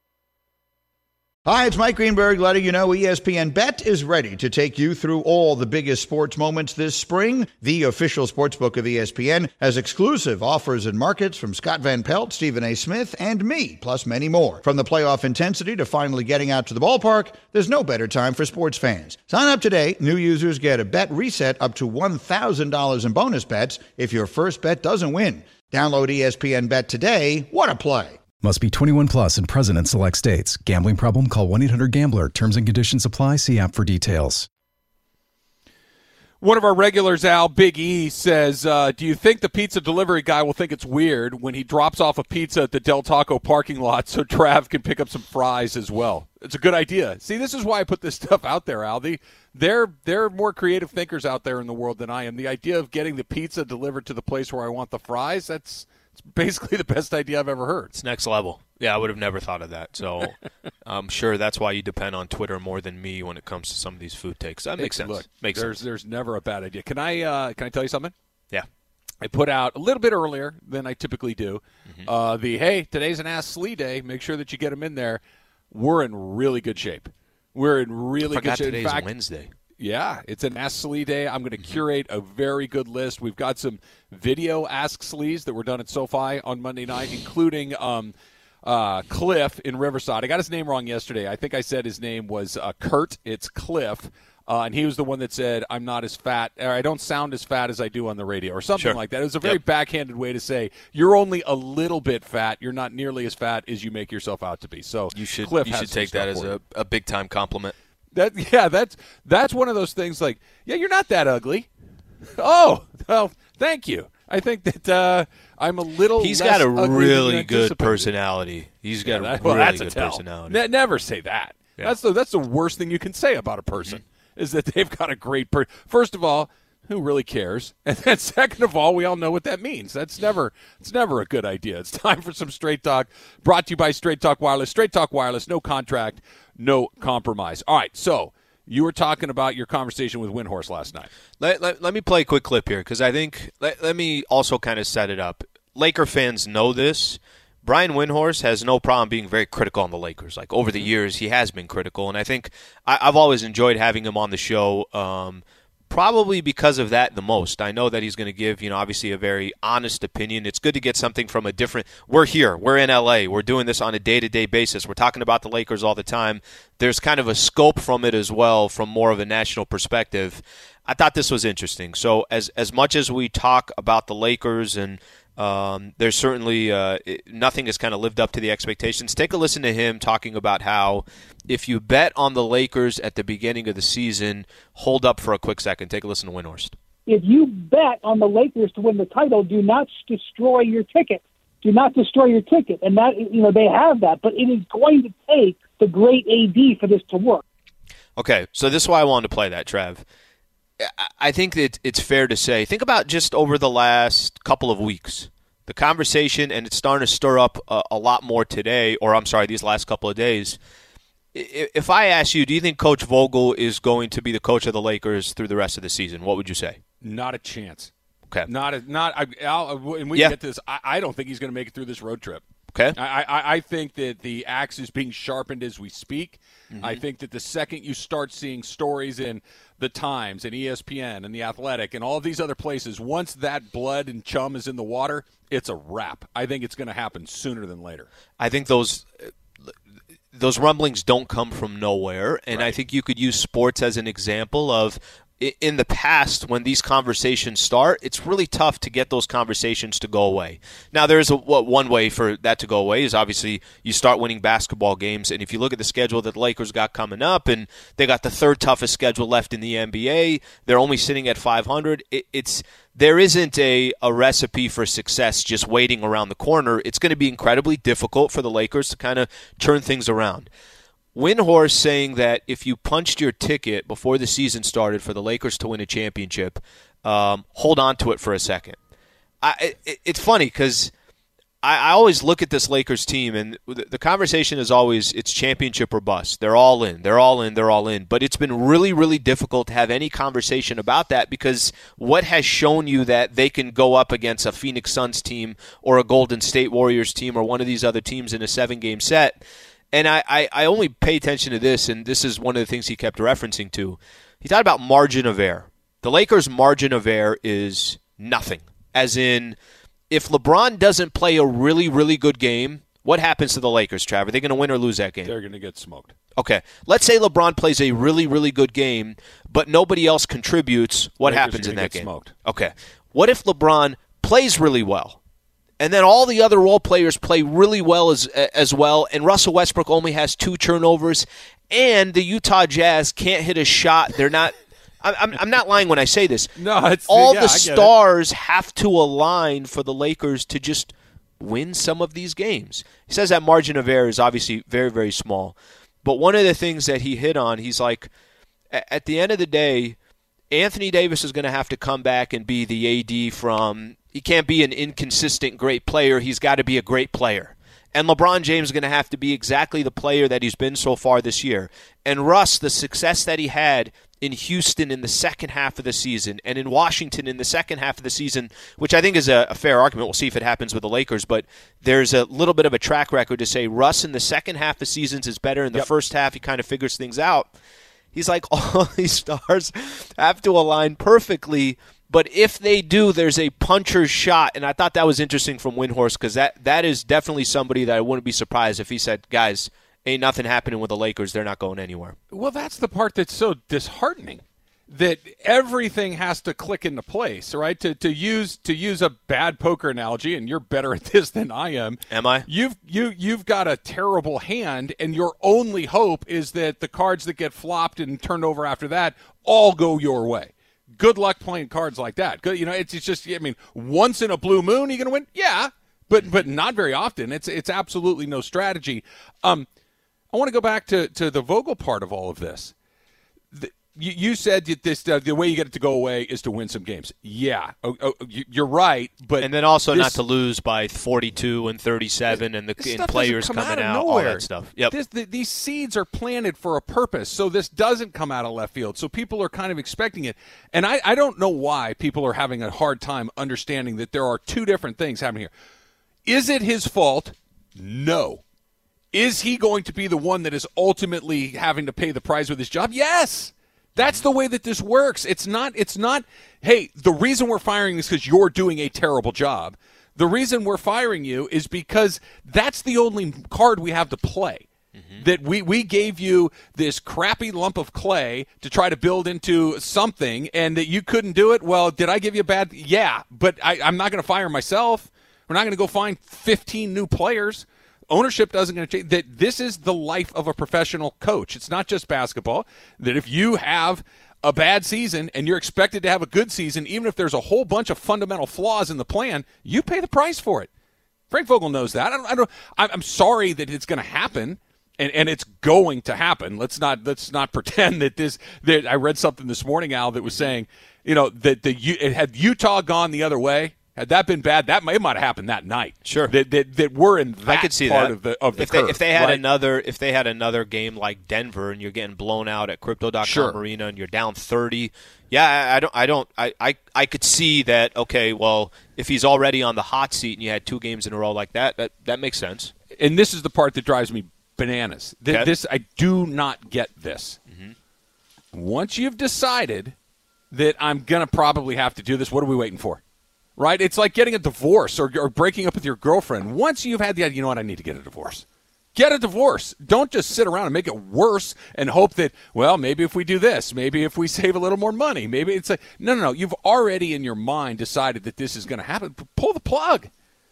Hi, it's Mike Greenberg letting you know ESPN Bet is ready to take you through all the biggest sports moments this spring. The official sportsbook of ESPN has exclusive offers and markets from Scott Van Pelt, Stephen A. Smith, and me, plus many more. From the playoff intensity to finally getting out to the ballpark, there's no better time for sports fans. Sign up today. New users get a bet reset up to $1,000 in bonus bets if your first bet doesn't win. Download ESPN Bet today. What a play! Must be 21 plus and present in select states. Gambling problem? Call 1 800 Gambler. Terms and conditions apply. See app for details. One of our regulars, Al Big E, says, uh, "Do you think the pizza delivery guy will think it's weird when he drops off a pizza at the Del Taco parking lot so Trav can pick up some fries as well?" It's a good idea. See, this is why I put this stuff out there, Al. The, they're they're more creative thinkers out there in the world than I am. The idea of getting the pizza delivered to the place where I want the fries, that's it's basically the best idea I've ever heard. It's next level. Yeah, I would have never thought of that. So I'm sure that's why you depend on Twitter more than me when it comes to some of these food takes. That makes sense. Look, makes there's sense. there's never a bad idea. Can I uh, can I tell you something? Yeah. I put out a little bit earlier than I typically do. Mm-hmm. Uh, the hey, today's an Ask Slee day. Make sure that you get them in there. We're in really good shape. We're in really good shape. today's in fact, Wednesday. Yeah, it's an Ask Slee Day. I'm going to Mm-hmm. curate a very good list. We've got some video Ask Slees that were done at SoFi on Monday night, including um, uh, Cliff in Riverside. I got his name wrong yesterday. I think I said his name was uh, Kurt. It's Cliff. Uh, and he was the one that said, I'm not as fat, or I don't sound as fat as I do on the radio, or something Sure. like that. It was a very Yep. backhanded way to say, you're only a little bit fat. You're not nearly as fat as you make yourself out to be. So You should Cliff you should take that as a, a big time compliment. That yeah, that's that's one of those things. Like, yeah, you're not that ugly. Oh, well, thank you. I think that uh, I'm a little. He's got a really good personality. He's got That- a well, really good tell. personality. Ne- never say that. Yeah. That's the that's the worst thing you can say about a person is that they've got a great per. First of all, who really cares? And then second of all, we all know what that means. That's never it's never a good idea. It's time for some straight talk. Brought to you by Straight Talk Wireless. Straight Talk Wireless. No contract, no compromise. All right. So you were talking about your conversation with Windhorst last night. Let, let, let me play a quick clip here because I think let, let me also kind of set it up. Laker fans know this. Brian Windhorst has no problem being very critical on the Lakers. Like over the years, he has been critical, and I think I, I've always enjoyed having him on the show. Um, probably because of that the most. I know that he's going to give, you know, obviously a very honest opinion. It's good to get something from a different. We're here. We're in LA. We're doing this on a day-to-day basis. We're talking about the Lakers all the time. There's kind of a scope from it as well from more of a national perspective. I thought this was interesting. So as as much as we talk about the Lakers and Um, there's certainly uh, it, nothing has kind of lived up to the expectations. Take a listen to him talking about how if you bet on the Lakers at the beginning of the season, hold up for a quick second. Take a listen to Windhorst. If you bet on the Lakers to win the title, do not destroy your ticket. Do not destroy your ticket, and that you know they have that, but it is going to take the great AD for this to work. Okay, so this is why I wanted to play that, Trev. I think that it's fair to say, think about just over the last couple of weeks, the conversation, and it's starting to stir up a, a, lot more today, or I'm sorry, these last couple of days. If I ask you, do you think Coach Vogel is going to be the coach of the Lakers through the rest of the season? What would you say? Not a chance. Okay. Not a, not. I, I'll, and we Yeah. get this. I, I don't think he's going to make it through this road trip. Okay. I, I, I think that the axe is being sharpened as we speak. Mm-hmm. I think that the second you start seeing stories in the Times and ESPN and the Athletic and all of these other places, once that blood and chum is in the water, it's a wrap. I think it's going to happen sooner than later. I think those those rumblings don't come from nowhere, and I think you could use sports as an example of in the past when these conversations start, it's really tough to get those conversations to go away. Now, there's a what, one way for that to go away is obviously you start winning basketball games, and if you look at the schedule that the Lakers got coming up, and they got the third toughest schedule left in the NBA, they're only sitting at 500. It, it's there isn't a, a recipe for success just waiting around the corner. It's going to be incredibly difficult for the Lakers to kind of turn things around. Windhorst saying that if you punched your ticket before the season started for the Lakers to win a championship, um, hold on to it for a second. I, it, it's funny because I, I always look at this Lakers team, and the, the conversation is always it's championship or bust. They're all in. They're all in. They're all in. But it's been really, really difficult to have any conversation about that because what has shown you that they can go up against a Phoenix Suns team or a Golden State Warriors team or one of these other teams in a seven game set? And I, I, I only pay attention to this, and this is one of the things he kept referencing to. He talked about margin of error. The Lakers' margin of error is nothing. As in, if LeBron doesn't play a really, really good game, what happens to the Lakers, Trav? Are they going to win or lose that game? They're going to get smoked. Okay. Let's say LeBron plays a really, really good game, but nobody else contributes. What Lakers happens in that get game? smoked. Okay. What if LeBron plays really well? And then all the other role players play really well as as well, and Russell Westbrook only has two turnovers, and the Utah Jazz can't hit a shot. They're not. I'm, I'm, not lying when I say this. No, it's all yeah, the stars have to align for the Lakers to just win some of these games. He says that margin of error is obviously very, very small. But one of the things that he hit on, he's like, at the end of the day, Anthony Davis is going to have to come back and be the AD from. He can't be an inconsistent great player. He's got to be a great player. And LeBron James is going to have to be exactly the player that he's been so far this year. And Russ, the success that he had in Houston in the second half of the season and in Washington in the second half of the season, which I think is a, a fair argument. We'll see if it happens with the Lakers, but there's a little bit of a track record to say Russ in the second half of seasons is better. In the Yep. first half, he kind of figures things out. He's like, all these stars have to align perfectly. But if they do, there's a puncher's shot. And I thought that was interesting from Windhorst because that, that is definitely somebody that I wouldn't be surprised if he said, guys, ain't nothing happening with the Lakers. They're not going anywhere. Well, that's the part that's so disheartening. That everything has to click into place, right? To to use to use a bad poker analogy, and you're better at this than I am. Am I? You've you you've got a terrible hand, and your only hope is that the cards that get flopped and turned over after that all go your way. Good luck playing cards like that. Good, you know, it's, it's just I mean, once in a blue moon, you're gonna win? Yeah, but but not very often. It's it's absolutely no strategy. Um, I want to go back to, to the Vogel part of all of this. The, you, you said that this uh, the way you get it to go away is to win some games. Yeah, oh, oh, you- you're right, but And then also not to lose by 42 and 37 and the and players come coming out, out, all that stuff. Yep. This, th these seeds are planted for a purpose, so this doesn't come out of left field. So people are kind of expecting it, and I, I don't know why people are having a hard time understanding that there are two different things happening here. Is it his fault? No. Is he going to be the one that is ultimately having to pay the price with his job? Yes. That's the way that this works. It's not it's not hey, the reason we're firing is cuz you're doing a terrible job. The reason we're firing you is because that's the only card we have to play. Mm-hmm. That we, we gave you this crappy lump of clay to try to build into something and that you couldn't do it. Well, did I give you a bad? Yeah, but I, I'm not going to fire myself We're not going to go find 15 new players. Ownership doesn't going to change. That this is the life of a professional coach. It's not just basketball. That if you have a bad season and you're expected to have a good season, even if there's a whole bunch of fundamental flaws in the plan, you pay the price for it. Frank Vogel knows that. I don't. I don't I'm sorry that it's going to happen and, and it's going to happen. Let's not let's not pretend that this. That I read something this morning, Al, that was saying, you know, that the it had Utah gone the other way. Had that been bad, that may might have happened that night. Sure, that that, that we're in that I could see part that. of the of the if curve, they, if they had right? another if they had another game like Denver and you're getting blown out at Crypto.com Sure. Arena and you're down 30, yeah, I, I don't I don't I, I I could see that. Okay, well, if he's already on the hot seat and you had two games in a row like that, that that makes sense. and this is the part that drives me bananas. Th- Okay. This I do not get this. Mm-hmm. Once you've decided that I'm gonna probably have to do this, what are we waiting for? Right? It's like getting a divorce or, or breaking up with your girlfriend. Once you've had the idea, you know what, I need to get a divorce. Get a divorce. Don't just sit around and make it worse and hope that, well, maybe if we do this, maybe if we save a little more money, maybe it's like, no, no, no. You've already in your mind decided that this is going to happen. Pull the plug